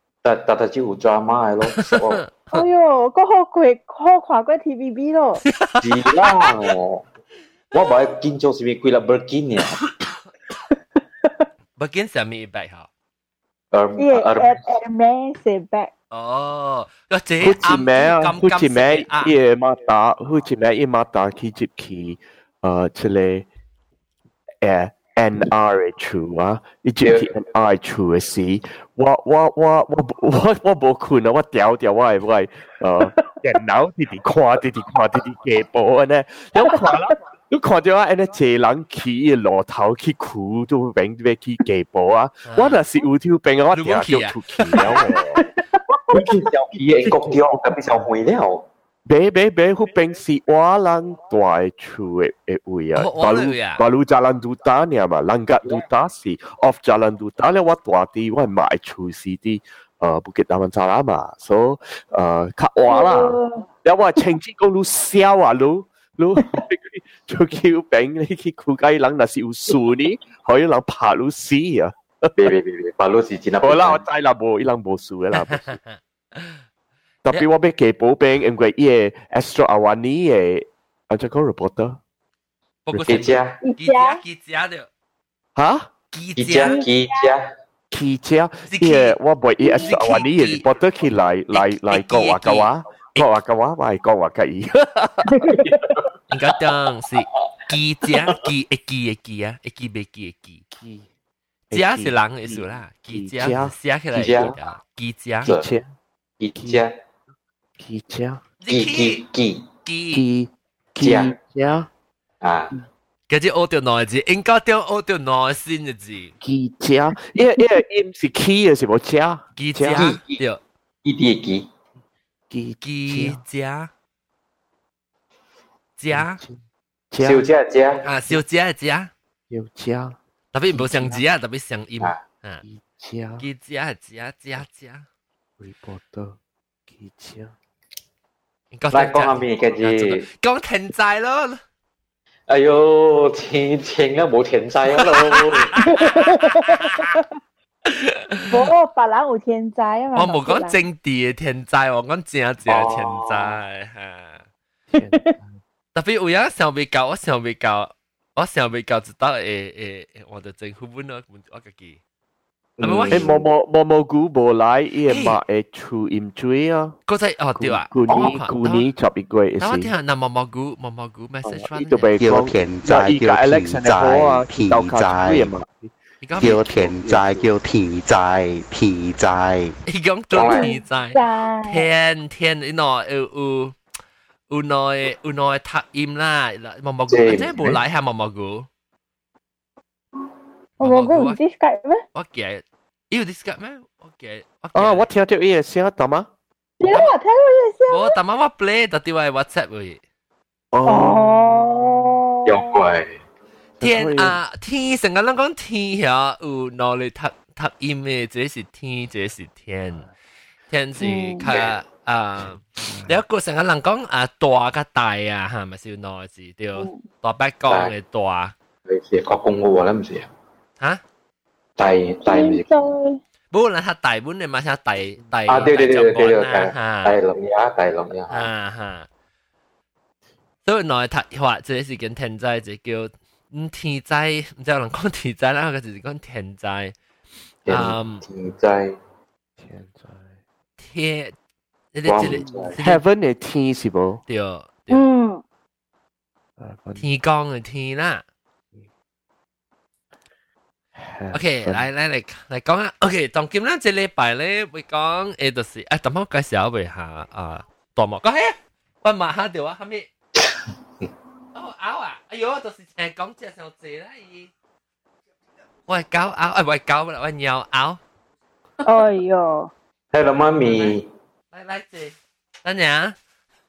Tak tak tak cium drama lo. Oh, 哎呦，够好贵，好看过 TVB 咯。 gila. Wah, baik kincong sini kuila berkin ya. บอกกินสามีอีกแบบเหรอ Um, 耶 um, ，at at man say back， อ๋อก็เจ๊ 好似名啊， อ้ำ 好似 กำกำสิ 名 อ่ะ 伊会马打，好似名伊马打去接去，呃，即个诶 N R 嘅處啊，伊接去 N R 處嘅事，我我我我我我冇困啊，我屌屌我係我係呃電腦直直看直直看直直直播呢，你看啦。你看到啊，安尼一人起个路头去哭，都免要去直播啊！我若是有条病，我你定要要去啊出去了。小皮嘅国雕特别小灰了，别别别，好平时我人住诶厝诶诶位啊我，我巴都鲁有啊巴鲁加兰杜达尔嘛，人家杜达是 off 加兰杜达咧，我住啲我买厝是啲，呃，不给他们查啦嘛，所以呃，较 Ừ, 晏啦，然后我清洁公路烧啊路 路，就叫病你去估计人若是有事呢，可以人爬路死啊，别别别别，把路是真啊！好啦，我知啦，无伊人无事诶啦。特別我俾奇寶餅，因為伊嘅 Astro Awani 嘅啊，即個 reporter 不过几是家一几家家几家的嚇，几几家家几家，記者是伊几嘅我俾伊 Astro Awani 嘅 reporter 去嚟嚟嚟講話嘅話，講話嘅話，我係講話嘅伊，应该当是几家几一几一几啊一几别几一几，家是人的意思啦，几家写起来的几家記是者几家記者几几几几几，記記家者啊！搿只学着耐字，应该当学着耐心的字，記者，因為因為伊唔是 key 嘅，是冇者几家几对一啲几記几家家小者家家啊小姐的家，有者特别无相字啊，特别相音啊啊，記者几家家家家， reporter 記者。应该来讲下咩嘅字？讲停滞咯。哎哟，天晴啊，冇天晒啊咯！不过别人有天灾啊嘛。我冇讲政治嘅天灾，我讲正正嘅天灾吓。特别有影想未到，我想未到，我想未到，直到诶诶，欸我的政府本我我自己 I mean, what 诶，毛毛毛毛菇无来，伊个马会出盐水啊。 ก็ใช่อ๋อเดียวอ่ะ 旧年旧年十一月 แต่ว่าที่ 是。 หานำมอมอกูมอมอกูเมสเซจว่า 伊就被叫讲，田就仔，伊叫甲田 Alex ờ, 仔，尼波啊，田仔，嘛。 อีกก็ 叫田仔，叫田仔，田仔， อีกก็ตัวนี้ใจ เท 在 นเทนอีหน่อยเอออูอูหน่อยอูหน่อยทักอิมล่ะแล้วมอมอกู จริง เจ๊บุหลายฮะมอมอกู 我冇讲 describe 咩？ ว่าเก๋อิวดิสกัดไหมว่าเก๋ว่าเก๋ 啊，我听到伊个声，懂吗？你让我听 โอ้แต่มาว่าเพลย์แต่ที่ว่า WhatsApp เว้ย Ờ. 哦，哦。有怪， เทนอ่ะที่สังกัดลังกงที่เหรออูหน่อยเลยทักทักอิมเนี่ยเจ๊สิที่เจ๊สิเทนเทนสิค่ะอ่าแล้วกูสังกัดลังกงอ่ะตัวก็ตายอ่ะฮะไม่ใช่หน่อยสิเดียวตัวแบกกองเลยตัว 你是国公我啦，唔是？啊 ฮะ 大大唔是在 บุญนะถ้าไต่บุญเนี่ยมาใช่ไต่ไต่ 啊？对对对ไต่对对对，จังหวะนะฮะ 大龙呀，大啊龙 อ่า 呀， ฮะตัวหน่อยถัดหัวจะได้สิกันเทนใจจะเกี่ยวอืมทีใจไม่ใช่หลังก้อนทีใจแล้วก็จะสิกันเทนใจอื啊ม 天灾， เทียเดี๋ยวจะจะ heaven 的天是无？ เดี๋ยวเดี๋ยว 嗯， ทีกองหรือทีน่ะโอเคไล่ไล่ไล่ไล่กองอ่ะโอเคตอนกิมนั่นจะเลยไปเลยไปกองเอตัวสิอ่ะแต่มา介绍ไปหาอ่าตัวหมอก็เฮ้ยวันมาหาเดี๋ยวว่าทำไม 哦，咬啊！哎呦，就是诶讲只上字啦伊。喂，狗咬，哎喂，狗啦，喂鸟咬，哎哟，嘿，老妈咪，来来字，等 下。